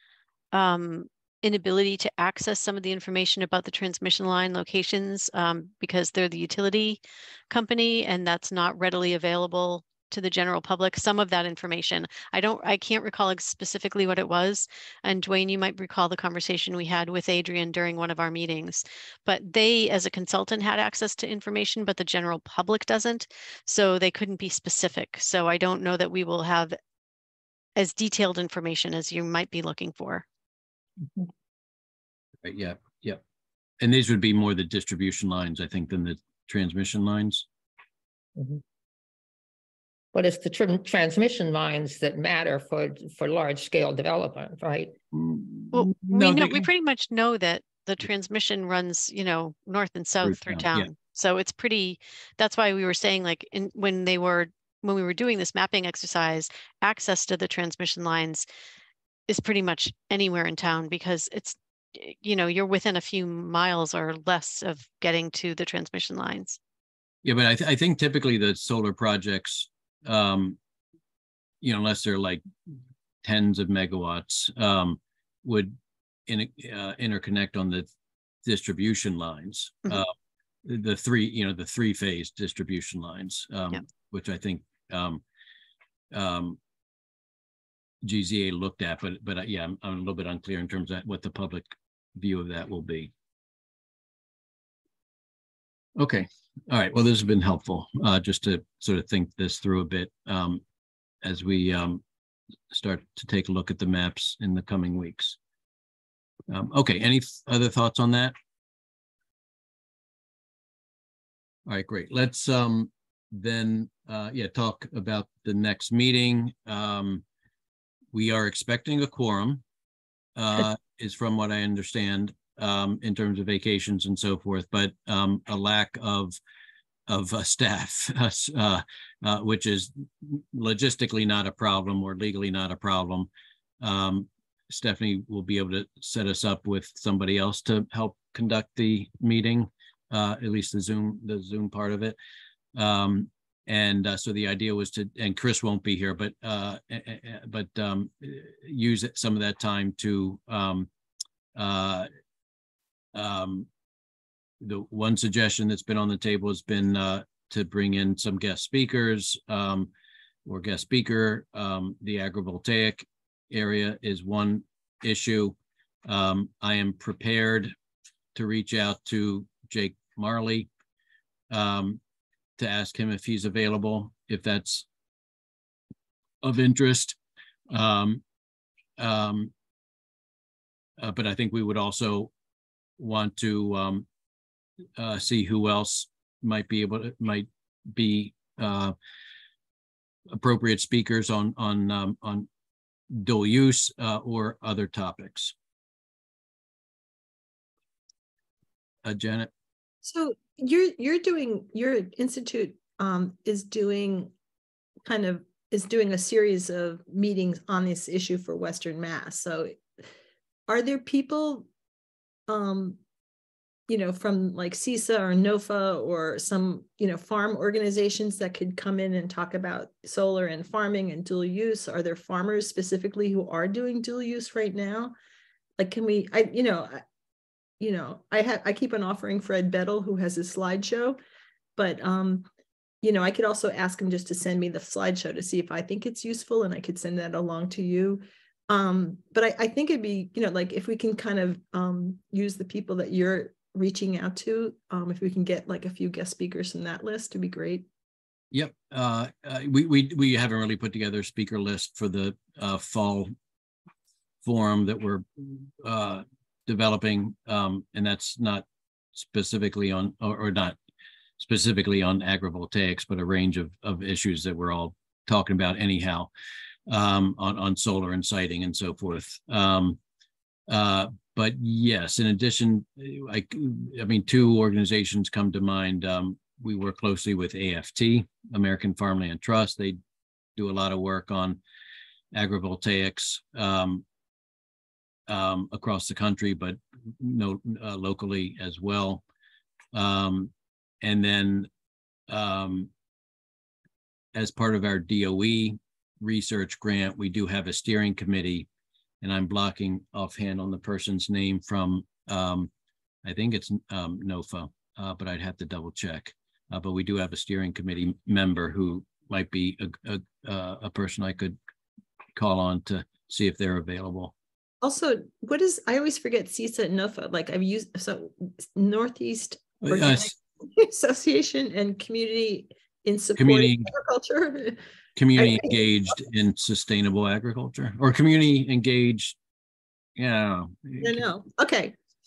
um, inability to access some of the information about the transmission line locations um, because they're the utility company and that's not readily available to the general public some of that information. I don't i can't recall specifically what it was and dwayne you might recall the conversation we had with adrian during one of our meetings. But they as a consultant had access to information but the general public doesn't so they couldn't be specific. So i don't know that we will have as detailed information as you might be looking for. Mm-hmm. Right, yeah, yeah. And these would be more the distribution lines, I think, than the transmission lines. Mm-hmm. But it's the tran- transmission lines that matter for, for large scale development, right? Well, mm, No, we know, they- we pretty much know that the transmission runs, you know, north and south through town, yeah. So it's pretty, that's why we were saying like in, when they were, when we were doing this mapping exercise, access to the transmission lines is pretty much anywhere in town because it's, you know, you're within a few miles or less of getting to the transmission lines. Yeah, but I, th- I think typically the solar projects, um, you know, unless they're like tens of megawatts, um, would in, uh, interconnect on the distribution lines. Mhm. Uh, the three, you know, the three phase distribution lines, um, Yep. which I think, um, um, GZA looked at, but, but uh, yeah, I'm, I'm a little bit unclear in terms of what the public view of that will be. Okay, all right, well, this has been helpful, uh, just to sort of think this through a bit, um, as we, um, start to take a look at the maps in the coming weeks. Um, okay, any other thoughts on that? All right, great. Let's, um, then, uh, yeah, talk about the next meeting. Um, we are expecting a quorum, uh, is from what I understand, um, in terms of vacations and so forth, but, um, a lack of, of, uh, staff, uh, uh, which is logistically not a problem or legally not a problem. Um, Stephanie will be able to set us up with somebody else to help conduct the meeting, uh, at least the Zoom, the Zoom part of it. Um, and uh, so the idea was to, and Chris won't be here, but, uh, but, um, use some of that time to, um, the one suggestion that's been on the table has been, uh, to bring in some guest speakers, um, or guest speaker, um, the agrivoltaic area is one issue. Um, I am prepared to reach out to Jake Marley, um, to ask him if he's available, if that's of interest. Um, um, uh, but I think we would also want to, um, uh, see who else might be able to, might be, uh, appropriate speakers on, on, um, on dual use, uh, or other topics. Uh, Janet? So you're you're doing your institute um is doing kind of is doing a series of meetings on this issue for Western Mass. So are there people um you know from like CISA or NOFA or some you know farm organizations that could come in and talk about solar and farming and dual use? Are there farmers specifically who are doing dual use right now? Like can we I you know I- you know, I have I keep on offering Fred Bettel, who has his slideshow, but um, you know, I could also ask him just to send me the slideshow to see if I think it's useful, and I could send that along to you. Um, but I, I think it'd be, you know, like if we can kind of um, use the people that you're reaching out to, um, if we can get like a few guest speakers from that list, it'd be great. Yep, uh, uh, we, we, we haven't really put together a speaker list for the, uh, fall forum that we're, uh, developing, um, and that's not specifically on, or, or not specifically on agrivoltaics, but a range of, of issues that we're all talking about anyhow, um, on, on solar and siting and so forth. Um, uh, but yes, in addition, I, I mean, two organizations come to mind. Um, we work closely with AFT, American Farmland Trust. They do a lot of work on agrivoltaics um, um, across the country, but no uh, locally as well. Um, and then um, as part of our DOE research grant, we do have a steering committee and I'm blocking offhand on the person's name from, um, I think it's um, NOFA, uh, but I'd have to double check. Uh, but we do have a steering committee member who might be a, a, uh, a person I could call on to see if they're available. Also, what is, I always forget CISA and NOFA, like I've used, so Northeast Uh, Organic Association and Community in Support Community- Agriculture. Community engaged in sustainable agriculture or community engaged, yeah. No, no, okay.